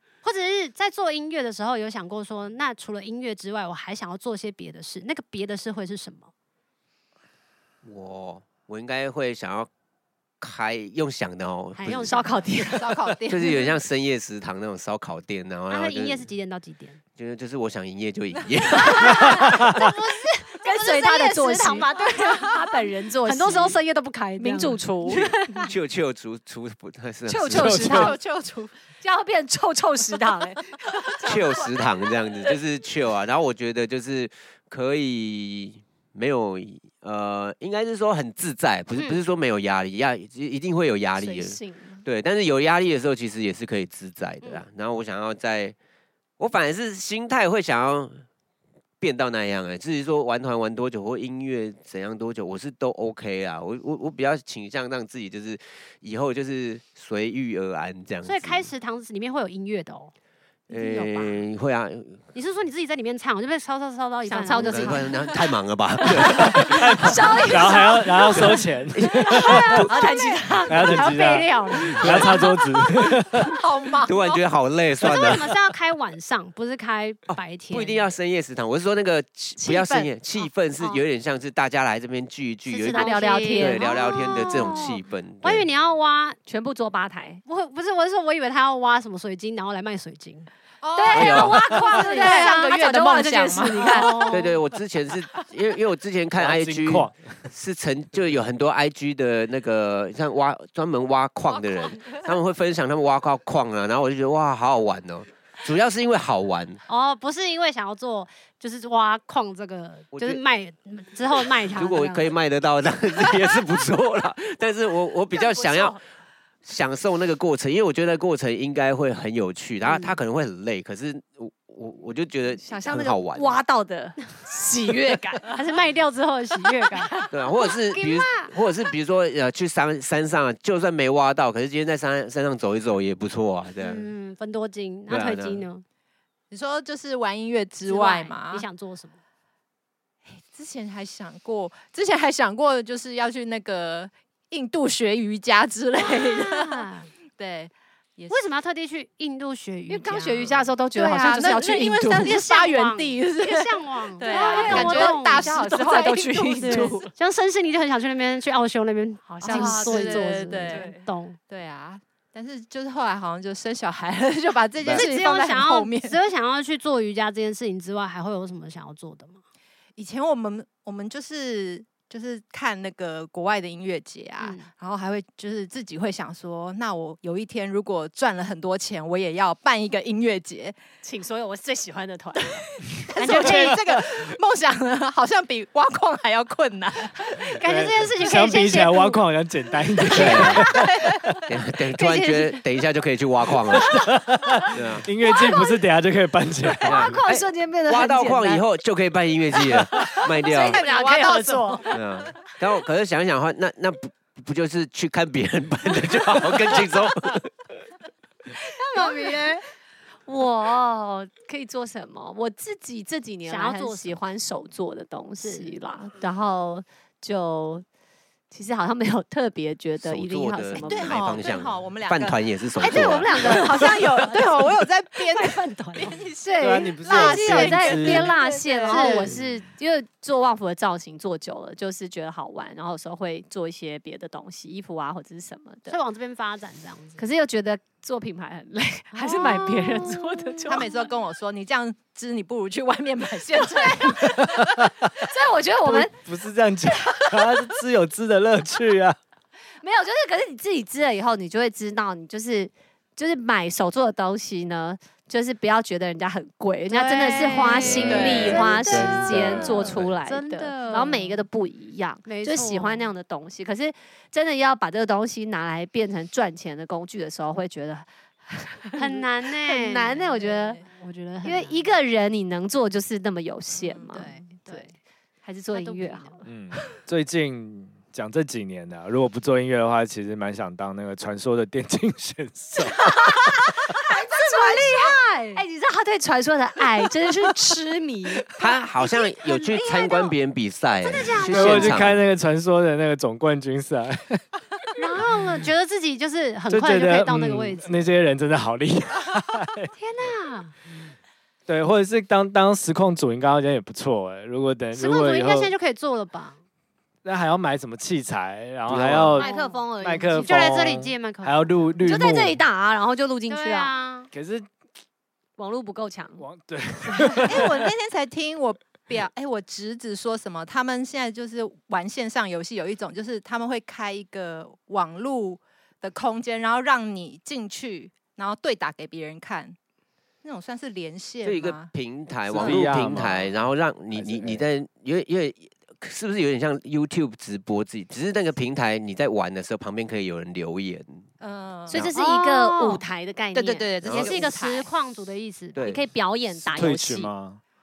或者是在做音乐的时候，有想过说，那除了音乐之外，我还想要做些别的事。那个别的事会是什么？我我应该会想要开用想的哦，还不是用哎烧烤 店，啊烧烤店就是有点像深夜食堂那种烧烤店，啊然后那然后它就营业是几点到几点？就是就是我想营业就营 业。 跟随他的作息这不是深夜食堂吧对，啊 他本人作息，很多时候深夜都不开。民 主厨，舅舅厨厨不是臭是臭食 堂，臭厨，这样会变臭臭食堂哎， chill 食堂这样子，就是 chill 啊。然后我觉得就是可以没有呃，应该是说很自在，不是嗯不是说没有压力，压一定会有压力随的。性对，但是有压力的时候，其实也是可以自在的啦。嗯然后我想要在，我反而是心态会想要变到那样哎、至于说玩团玩多久或音乐怎样多久，我是都 OK 啊。我我我比较倾向让自己就是以后就是随遇而安这样子。所以开食堂里面会有音乐的哦。一定有吧嗯、会啊，你是说你自己在里面唱，我就被抄抄抄到一半，想抄就可是能唱可能太忙了吧？ 然后还要然后收 钱，啊，弹吉他，还要然后等吉备他，料了。还要擦桌子。好忙。突然觉得好累，算为了什。哎么是要开晚上，不是开白天？哦不一定啊要深夜食堂，我是说那个气不要深夜，气氛是哦有点像是大家来这边聚一聚，吃有吃一东点西聊聊天对聊聊天的这种哦气氛。我以对为你要挖，全部坐吧台。我不是我是说，我以为他要挖什么水晶，然后来卖水晶。啊对哎呦挖矿，对不对上个他月早的就梦忘了这想件嘛事你看，看对对，我之前是因为因为我之前看然后金 IG 矿是成就有很多 IG 的那个像挖专门挖矿的人，他们会分享他们挖到矿啊，然后我就觉得哇，好好玩哦。主要是因为好玩，哦，不是因为想要做，就是挖矿这个，我就觉是得卖之后卖它。如果可以，卖得到，那 也是不错啦。但是我我比较想要享受那个过程，因为我觉得那个过程应该会很有趣，然后他可能会很累，可是我我我就觉得想象那很个好玩，挖到的喜悦感，还是卖掉之后的喜悦 感。对啊，或者是比如，或者是比如说呃，去山山上，就算没挖到，可是今天在山山上走一走也不错啊，这样。嗯，分多金，那对啊退对啊金呢？你说就是玩音乐之外嘛？你想做什么？之前还想过，之前还想过就是要去那个印度学瑜伽之类的。啊 对，也为什么要特地去印度学瑜伽？因为刚学瑜伽的时候都觉得对好啊像就是那要那去印因为度，三因为是发向源往地，是不一个是？向往，对啊，啊我懂感我觉懂大师师都 在都印去度印是不度是像绅士，你就很想去那边去奥修那边好静像是坐一坐对之类的，对对懂。对啊，但是就是后来好像就生小孩了， 就把这件可事是只情有放在想很要后面。只有想要去做瑜伽这件事情之外，还会有什么想要做的吗？以前我们我们就是就是看那个国外的音乐节啊，嗯然后还会就是自己会想说，那我有一天如果赚了很多钱，我也要办一个音乐 节。请所有我最喜欢的团，但是我觉得这个梦想呢，好像比挖矿还要困难。感觉这件事情可相以先比起写来，挖苦矿好像简单 一点，对，等等，突然觉得等一下就可以去挖矿了。对啊，音乐季不是等下就可以办 起来。挖矿瞬间变得哎挖很到简矿以单，后就可以办音乐季了，卖掉。我们俩可以合作，对啊，但我可是想一想的话，那那不不就是去看别人办的就好，更轻松。妈咪嘞，我可以做什么？我自己这几年想来要很做什喜欢手做的东西是啦，然后就其实好像没有特别觉手得一定做要的什么对哪吼方对向吼我们两饭个团也是手做啊哎，的。对我们两个好 像有对哦，我有在 编饭团吗，哦对对啊，你不是辣辣线线有在编织编蜡线，对然后是我是因为做旺福的造型做久了，就是觉得好玩，然后有时候会做一些别的东西，衣服啊或者是什么再的。往这边发展这样子。可是又觉得做品牌 很累，还是买别人做的就哦他好。每次都跟我说，你这样织，你不如去外面买现成。所以我觉得我们不是这样讲， 它是自有自的乐趣啊。没有，就是可是你自己织了以后，你就会知道，你就是就是买手做的东西呢，就是不要觉得人家很贵，人家真的是花心力、对花时真的间做出来真的，的然后每一个都不一样。没就喜欢那样，样的东西，可是真的要把这个东西拿来变成赚钱的工具的时候，会觉得嗯很难欸呢、很难呢、我觉得，我觉得很因为难一个人你能做就是那么有限嘛。嗯对对，还是做音乐好。了。嗯， 最近讲这几年的、如果不做音乐的话，其实蛮想当那个传说的电竞选 手。哎、你知道他对传说的爱真的是痴 迷，他哦好像有去参观别人比赛，去对，我现去看场。那个传说的那个总冠军赛， 然后呢，觉得自己就是很就快觉就可得以到那个位置嗯、。那些人真的好厉 害。那对，或者是当当实况主，应该好像也不错哎、如果等实如况果组以应该后现在就可以做了吧？那还要买什么器材，然后不用还啊要麦克风而麦克你就来这里借麦克啊还风，要 录绿幕，就在这里打、啊，然后就录进去对啊。 啊，可是网络不够强，王对哎、我那天才听我表，哎、我侄子说什么？他们现在就是玩线上游戏，有一种就是他们会开一个网络的空间，然后让你进去，然后对打给别人看，那种算是连线就一个啊吗？平台，是网 VR 络吗平台，然后让你还是哎你 A 你在，因为因为是不是有点像 YouTube 直播自己？只是那个平台你在玩的时候，旁边可以有人留言，嗯、所以这是是一个哦舞台的概念。对对，对，这然也后是一个舞台实况组的意思吧。对你可以表演打游退戏群。吗？